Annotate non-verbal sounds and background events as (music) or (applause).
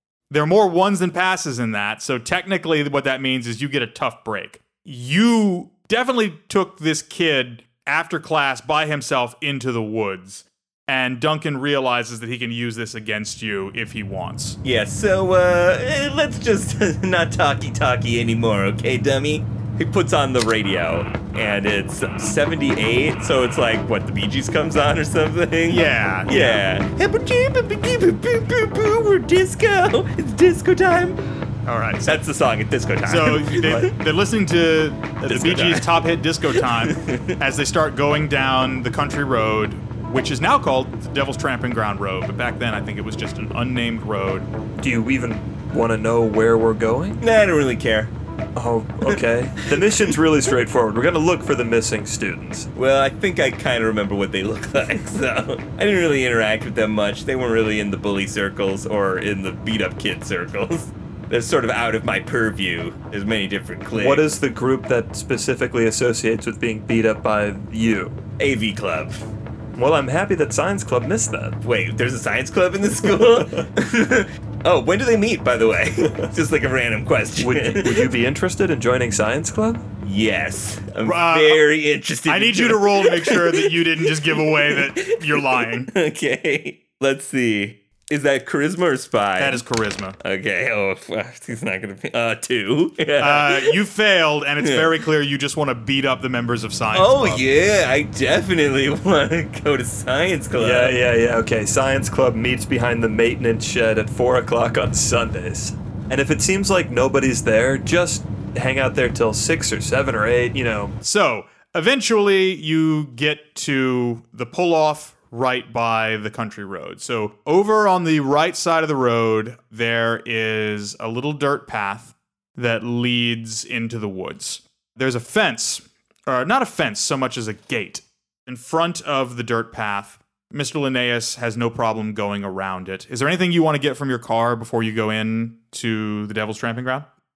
There are more ones than passes in that. So technically, what that means is you get a tough break. You definitely took this kid after class by himself into the woods, and Duncan realizes that he can use this against you if he wants. yeah, so uh, eh, let's just (laughs) not talky talky anymore, okay, dummy? He puts on the radio, and it's 78, so it's like what the Bee Gees comes on or something. Yeah, Yeah. We're disco. It's disco time. All right. So That's the song at disco time. (laughs) (laughs) So they, they're listening to the Disco Bee Gees' time. top hit "Disco Time" (laughs) as they start going down the country road, which is now called the Devil's Tramping Ground Road. But back then, I think it was just an unnamed road. Do you even want to know where we're going? Nah, I don't really care. Oh, okay. the mission's really straightforward. We're going to look for the missing students. Well, I think I kind of remember what they (laughs) look like, so I didn't really interact with them much. They weren't really in the bully circles (laughs) or in the beat up kid circles. That's sort of out of my purview. There's many different cliques. What is the group that specifically associates with being beat up by you? AV Club? Well, I'm happy that Science Club missed that. Wait, there's a science club in the (laughs) school? oh, when do they meet, by the way? (laughs) Just like a random question. (laughs) Would, would you be interested in joining Science Club? yes. I'm Uh, very interested. I in need you to doing- roll to make sure that you didn't just give away that you're lying. (laughs) Okay. Let's see. Is that charisma or spy? That is charisma. Okay. Oh, (laughs) f- he's not going to be. Uh, two. Uh, you failed, and it's very clear you just want to beat up the members of Science (laughs) oh, Club. yeah. I definitely (laughs) want to go to science club. Yeah, yeah, yeah. Okay, Science Club meets behind the maintenance shed at 4 o'clock on Sundays. And if it seems like nobody's there, just hang out there till 6 or 7 or 8, you know. So eventually, you get to the pull off right by the country road. So over on the right side of the road, there is a little dirt path that leads into the woods. There's a fence, or not a fence so much as a gate, in front of the dirt path. Mr. Linnaeus has no problem going around it. Is there anything you want to get from your car before you go in to the Devil's Tramping Ground?